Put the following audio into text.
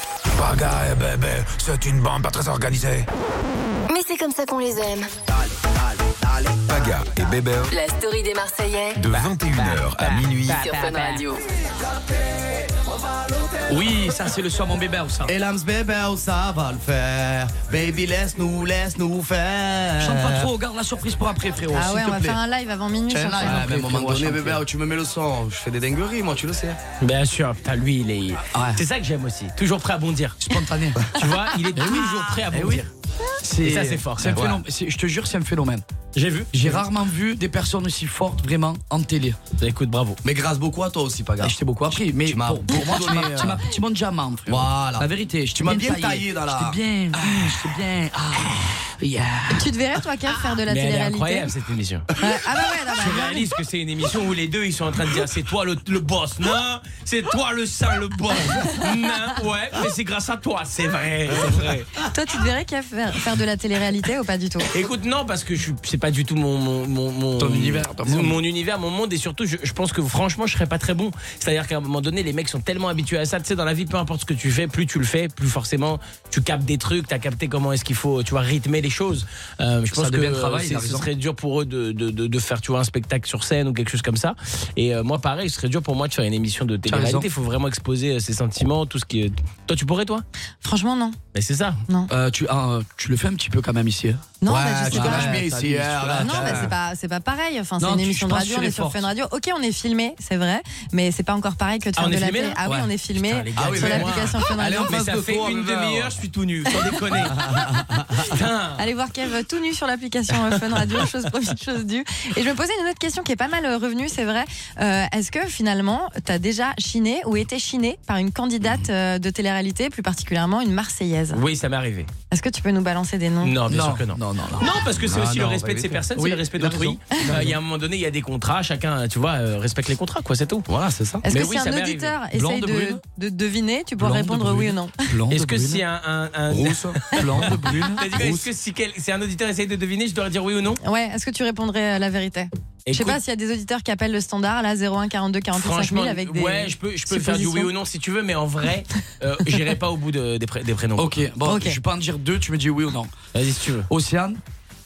Bagaille, bébé, c'est une bande pas très organisée. Mais c'est comme ça qu'on les aime. Paga et Bébé, La story des Marseillais de 21h à minuit. sur Fun Radio. Oui, ça c'est le soir mon bébé ou Euh. ça. Et l'âme bébé, ça va le faire. Baby, laisse-nous, laisse-nous faire. Chante pas trop, garde la surprise pour après frérot. Ah s'il ouais, te on va plaît. faire un live avant minuit. Tiens, sur là, ça. à un Champion, moment donné, champion. bébé, tu me mets le sang. Je fais des dingueries, moi, tu le sais. Bien sûr, putain, lui, il est. C'est ça que j'aime aussi. Toujours prêt à bondir. Spontané. Tu vois, il est toujours prêt à Eh bondir. C'est- Et ça, c'est fort. un Ouais. phénomène. C'est- Je te jure, c'est un phénomène. J'ai vu. J'ai rarement vu des personnes aussi fortes vraiment en télé. Bah, Écoute, bravo. Mais grâce beaucoup à toi aussi, Paga. Et Ah, je t'ai beaucoup appris, mais tu m'as pour, pour beaucoup moi, tu donné, m'as- euh, tu m'as petit bon diamant, frère. Voilà. La vérité, je t'ai Tu m'as bien bien taillé dans la- Je t'ai bien, oui, je t'ai bien. Ah, yeah. Tu te verrais, toi, Kev, faire de la Mais elle est télé-réalité incroyable cette émission. Ouais. Ah bah ouais, non, bah, Je réalise que c'est une émission où les deux ils sont en train de dire c'est toi le, le boss, non C'est toi le sale le boss, non Ouais, mais c'est grâce à toi, c'est vrai, c'est vrai. bah. Toi, tu te verrais, Kev, faire, faire de la télé-réalité ou pas du tout Écoute, non, parce que je suis- c'est pas du tout mon, mon, mon, mon- Ton univers, ton monde. mon univers, mon monde, et surtout, je, je pense que franchement, je serais pas très bon. C'est-à-dire qu'à un moment donné, les mecs sont tellement habitués à ça. Tu sais, dans la vie, peu importe ce que tu fais, plus tu le fais, plus forcément tu captes des trucs, t'as capté comment est-ce qu'il faut, tu vois, rythmer les choses. Euh, je Ça pense que devient un travail, c'est- il a ce raison. serait dur pour eux de, de, de, de faire, tu vois, un spectacle sur scène ou quelque chose comme ça. Et euh, moi, pareil, ce serait dur pour moi de faire une émission de as raison. télé-réalité. Il faut vraiment exposer euh, ses sentiments, tout ce qui. est- Toi, tu pourrais, toi Franchement, non. Mais c'est ça. Euh, tu, ah, euh, tu le fais un petit peu quand même ici. hein. Non, Ouais, bah, tu justement. lâches bien Ouais, t'as ici. dit, hein, tu arrête, Non, Ah, hein. bah, c'est pas, c'est pas pareil. Enfin, c'est Non, une tu- émission je de pense radio, sur on les est sur forces. Fun Radio. Ok, on est filmé, c'est vrai, mais c'est pas encore pareil que de Ah, faire on de est la filmé, télé. là Ah oui, Ouais. on est filmé Putain, les gars, Ah oui, sur mais- l'application Fun Allez, Radio. on Mais passe ça de fait toi, une Bébert. demi-heure, je suis tout nu. Sans déconner. Putain. Allez voir Kev tout nu sur l'application euh, Fun Radio, chose promise, chose due. Et je me posais une autre question qui est pas mal euh, revenue, c'est vrai. Euh, Est-ce que finalement, tu as déjà chiné ou été chiné par une candidate euh, de télé-réalité, plus particulièrement une Marseillaise Oui, ça m'est arrivé. Est-ce que tu peux nous balancer des noms Non, bien sûr que non. non, non. non. bah Non, parce que c'est Ah aussi non, le respect de ces vérité. personnes, Oui, c'est le respect il a d'autrui. raison. Euh, Il y a un moment donné, il y a des contrats, chacun, tu vois, euh, respecte les contrats, quoi, c'est tout. Voilà, c'est ça. Est-ce que Mais si oui, ça un m'est auditeur arrivé. essaye Blonde, de, brune de deviner, tu pourras Blonde, répondre oui ou brune. non Blanc Est-ce de que brune, si un. un, un- rousse, blanc de brune, T'as dit quoi Est-ce rousse. que si, quel- si un auditeur essaye de deviner, je dois dire oui ou non Ouais, est-ce que tu répondrais euh, la vérité Je sais Écoute, pas s'il y a des auditeurs qui appellent le standard, là, 01 42 48 Franchement, 5000 avec des. ouais, je peux, je peux faire du oui suppositions. ou non si tu veux, mais en vrai, euh, j'irai pas au bout de- des, pré- des prénoms. Ok, bon, Ok. je vais pas en dire deux, tu me dis oui ou non. Vas-y si tu veux. Océane,